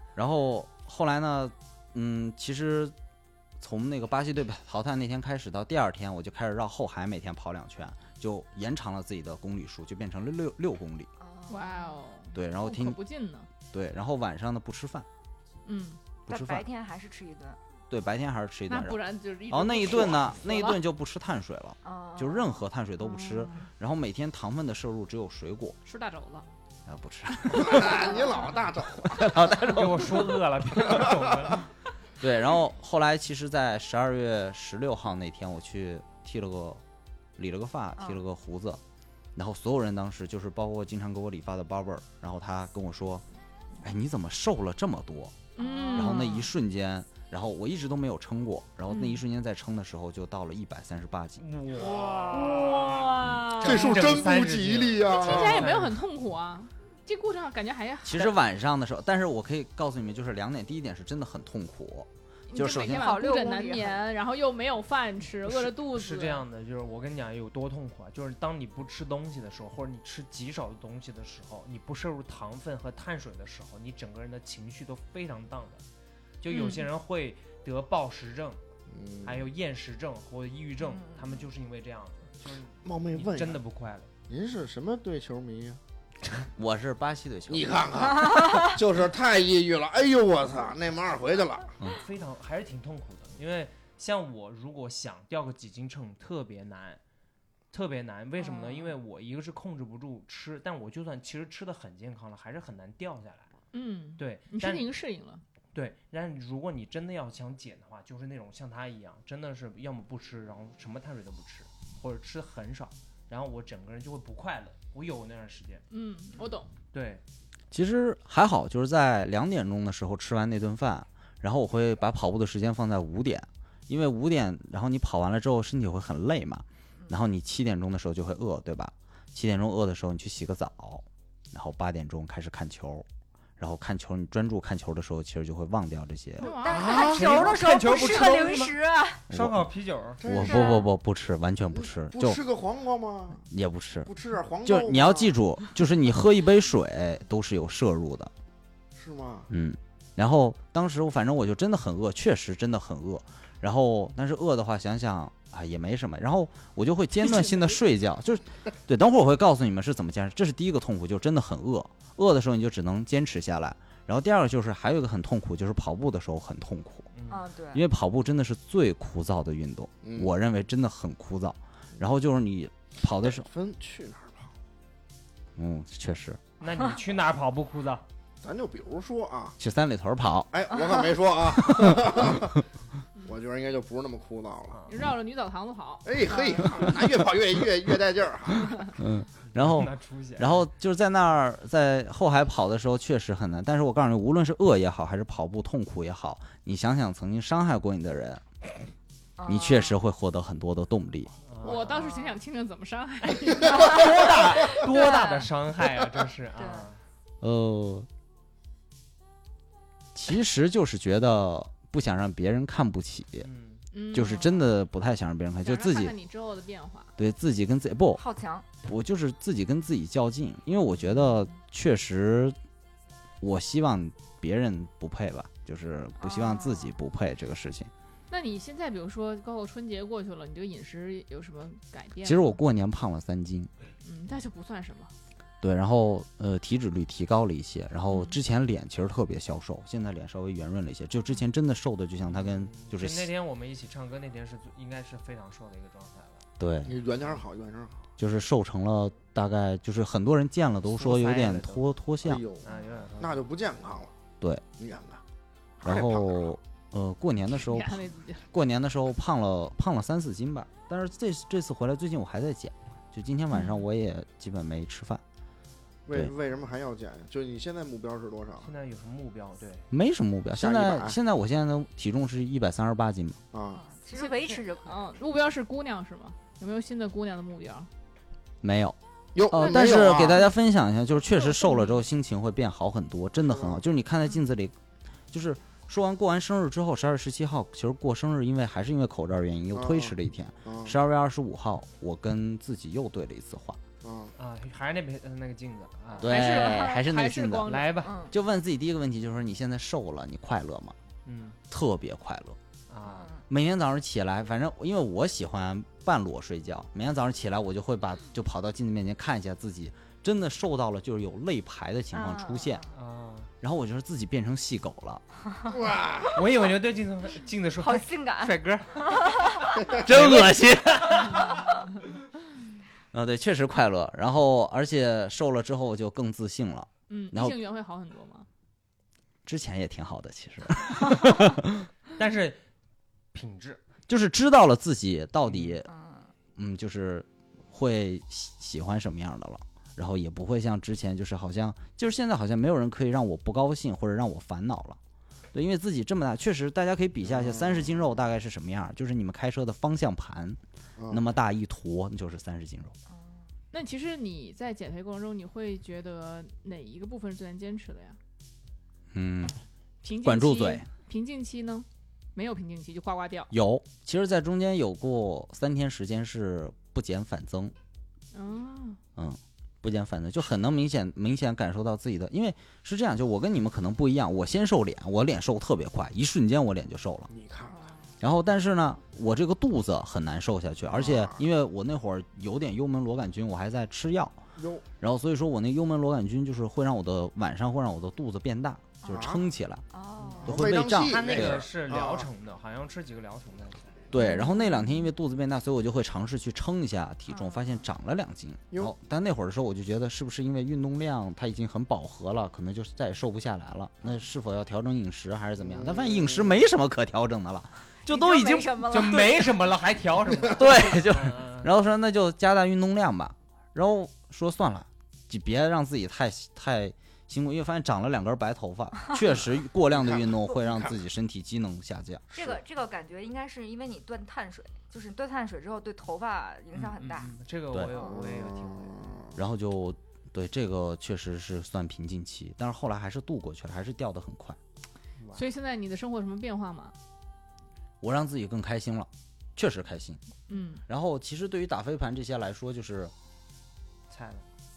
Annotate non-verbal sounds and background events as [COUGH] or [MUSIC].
然后后来呢，嗯，其实从那个巴西队被淘汰那天开始到第二天，我就开始绕后海每天跑两圈，就延长了自己的公里数，就变成了六六公里。哇，哦，对，然后我可听不近呢。对，然后晚上呢不吃饭，嗯，不但吃白饭，天还是吃一顿，对，白天还是吃一那顿。不然就是一直然后哦那一顿呢，死那了一顿就不吃碳水了，哦就任何碳水都不吃哦，然后每天糖分的摄入只有水果，嗯吃大肘子。啊不吃。 [LAUGHS] 你老大找给我说饿了，别老走了对，然后后来其实，在十二月十六号那天，我去剃了个理了个发，嗯剃了个胡子，然后所有人当时就是包括经常给我理发的 barber，然后他跟我说：“哎，你怎么瘦了这么多？”嗯，然后那一瞬间，然后我一直都没有称过，然后那一嗯瞬间在称的时候就到了一百三十八斤， [LAUGHS] 哇，哇，这数真不吉利呀、哎听起哎来也没有很痛苦啊。这过程感觉还其实晚上的时候，但是我可以告诉你们，就是两点，第一点是真的很痛苦，你就是每首先天晚上跑孤枕六公难里眠，然后又没有饭吃，饿着肚子。是这。样的，就是我跟你讲有多痛苦啊！就是当你不吃东西的时候，或者你吃极少的东西的时候，你不摄入糖分和碳水的时候，你整个人的情绪都非常荡的。就有些嗯人会得暴食症，嗯还有厌食症或者抑郁症，嗯他们就是因为这样子，就是冒昧你问一下，真的不快乐。您是什么队球迷呀、我是巴西队球迷，你看看，就是太抑郁了。哎呦我操，内马尔回去了，非常还是挺痛苦的，因为像我如果想掉个几斤秤特别难，特别难。为什么呢？哦因为我一个是控制不住吃，但我就算其实吃的很健康了，还是很难掉下来。嗯，对，你身但体已经适应了。对，但如果你真的要想减的话，就是那种像他一样，真的是要么不吃，然后什么碳水都不吃，或者吃很少，然后我整个人就会不快乐。我有那段时间，嗯，我懂。对，其实还好，就是在两点钟的时候吃完那顿饭，然后我会把跑步的时间放在五点，因为五点，然后你跑完了之后身体会很累嘛，然后你七点钟的时候就会饿，对吧？七点钟饿的时候你去洗个澡，然后八点钟开始看球，然后看球你专注看球的时候，其实就会忘掉这些。那玩意但儿是看球的时啊看球候不适吃合东西零吗食啊，烧烤、啤酒，真我是不不不不吃，完全不吃，啊不就吃个黄瓜吗？也不吃。不吃点黄瓜？就是你要记，住，就是你喝一杯水都是有摄入的，是吗？嗯，然后当时我反正我就真的很饿，确实真的很饿。然后但是饿的话，想想啊也没什么。然后我就 [LAUGHS] 会间断性的睡觉， [LAUGHS] 就是对，等会儿我会告诉你们是怎么坚持。这是第一个痛苦，就真的很饿，饿的时候你就只能坚持下来。然后第二个就是还有一个很痛苦，就是跑步的时候很痛苦，嗯，嗯，对，因为跑步真的是最枯燥的运动，嗯我认为真的很枯燥。然后就是你跑的时候，分去哪儿跑？嗯，确实那你去哪儿跑步枯燥？咱就比如说啊，去三里屯跑，哎，我可没 [LAUGHS] 说啊，我觉得应该就不是那么枯燥了。绕着女澡堂子跑，哎嘿，那越跑越越越带劲儿啊哈。嗯，然 [LAUGHS] 后 [LAUGHS] 那出息，然后就是在那儿在后海跑的时候确实很难，但是我告诉你，无论是饿也好，还是跑步痛苦也好，你想想曾经伤害过你的人，嗯你确实会获得很多的动力。啊我倒是挺想听听怎么伤害。 [LAUGHS] 多大的伤害啊！这是啊，呃，其实就是觉得不想让别人看不起，嗯，嗯，就是真的不太想让别人看，想就让自看己看你之后的变化，对自己跟自己不，好强，我就是自己跟自己较劲，因为我觉得确实，我希望别人不配吧，就是不希望自己不配这个事情。那你现在比如说，包括春节过去了，你这个饮食有什么改变吗？其实我过年胖了三斤，嗯，那就不算什么。对，然后呃体脂率提高了一些，然后嗯之前脸其实特别消瘦，现在脸稍微圆润了一些，就之前真的瘦的就像他跟就是那天我们一起唱歌那天是最应该是非常瘦的一个状态了，对，你远点儿好，远点儿好。哎就是瘦成了大概就是很多人见了都说有点脱脱哎相，呦，啊，有点儿那就不健康了。对，你看看，还然得胖点儿后呃过年的时候别安慰自己，过年的时候胖了胖了三四斤吧，但是这这次回来最近我还在减，就今天晚上我也基本没吃饭，为对为什么还要减？就是你现在目标是多少啊现在有什么目标？对，没什么目标。现下一在把现在我现在的体重是一百三十八斤嘛，啊？其实维持就可以。嗯，目标是姑娘是吗？有没有新的姑娘的目标？没有。 [LAUGHS] 哟，呃没，但是有啊给大家分享一下，就是确实瘦了之后心情会变好很多，真的很好。嗯就是你看在镜子里，就是说完过完生日之后，十二月十七号其实过生日，因为还是因为口罩原因又推迟了一天。啊十二月二十五号，我跟自己又对了一次话，啊，啊，还是那边呃那个镜子啊，对，还是还是那还个是镜子，光来吧，嗯就问自己第一个问题，就是说你现在瘦了，你快乐吗？嗯特别快乐。啊，嗯每天早上起来，反正因为我喜欢半裸睡觉，每天早上起来我就会把就跑到镜子面前看一下自己，真的瘦到了就是有泪排的情况出现，啊，然后我就是自己变成细狗了，哇，我以为就对镜子镜子说，好啊哎性感， [LAUGHS] 帅哥，真恶心。啊，对，确实快乐。然后而且瘦了之后就更自信了，嗯，然异后性缘会好很多吗？之前也挺好的，其实但是品质就是知道了自己到底嗯，嗯，就是会喜喜欢什么样的了，然后也不会像之前就是好像就是现在好像没有人可以让我不高兴或者让我烦恼了。对，因为自己这么大，确实大家可以比下一下三十斤肉大概是什么样儿，就是你们开车的方向盘啊那么大一坨就是三十斤肉。嗯那其实你在减肥过程中，你会觉得哪一个部分是最难坚持的呀？嗯，瓶颈管住期嘴。瓶颈期呢？没有瓶颈期就呱呱掉。有，其实，在中间有过三天时间是不减反增，嗯，不减反增，就很能明显明显感受到自己的，因为是这样，就我跟你们可能不一样，我先瘦脸，我脸瘦特别快，一瞬间我脸就瘦了。你哦看看，然后，但是呢，我这个肚子很难瘦下去，而且因为我那会儿有点幽门螺杆菌，我还在吃药，哟，然后所以说我那幽门螺杆菌就是会让我的晚上会让我的肚子变大，就是撑起来，哦都会胃胀胃胀气。他那那个个是啊疗程的，好像吃几个疗程的。对，然后那两天因为肚子变大，所以我就会尝试去称一下体重，发现长了两斤。哟然后，但那会儿的时候，我就觉得是不是因为运动量它已经很饱和了，可能就再也瘦不下来了？那是否要调整饮食还是怎么样？但发现饮食没什么可调整的了， [LAUGHS] 就都已经没什么就了，没什么了，还调什 [LAUGHS] 么？对，就嗯然后说那就加大运动量吧，然后说算了，就别让自己太太辛苦，因为发现长了两根白头发，确实过量的运动会让自己身体机能下降。这个这个感觉应该是因为你断碳水，就是你断碳水之后对头发影响很大。嗯嗯嗯这个我对有我也有体会。啊然后就对这个确实是算瓶颈期，但是后来还是度过去了，还是掉得很快。所以现在你的生活有什么变化吗？我让自己更开心了，确实开心。嗯，然后其实对于打飞盘这些来说，就是菜了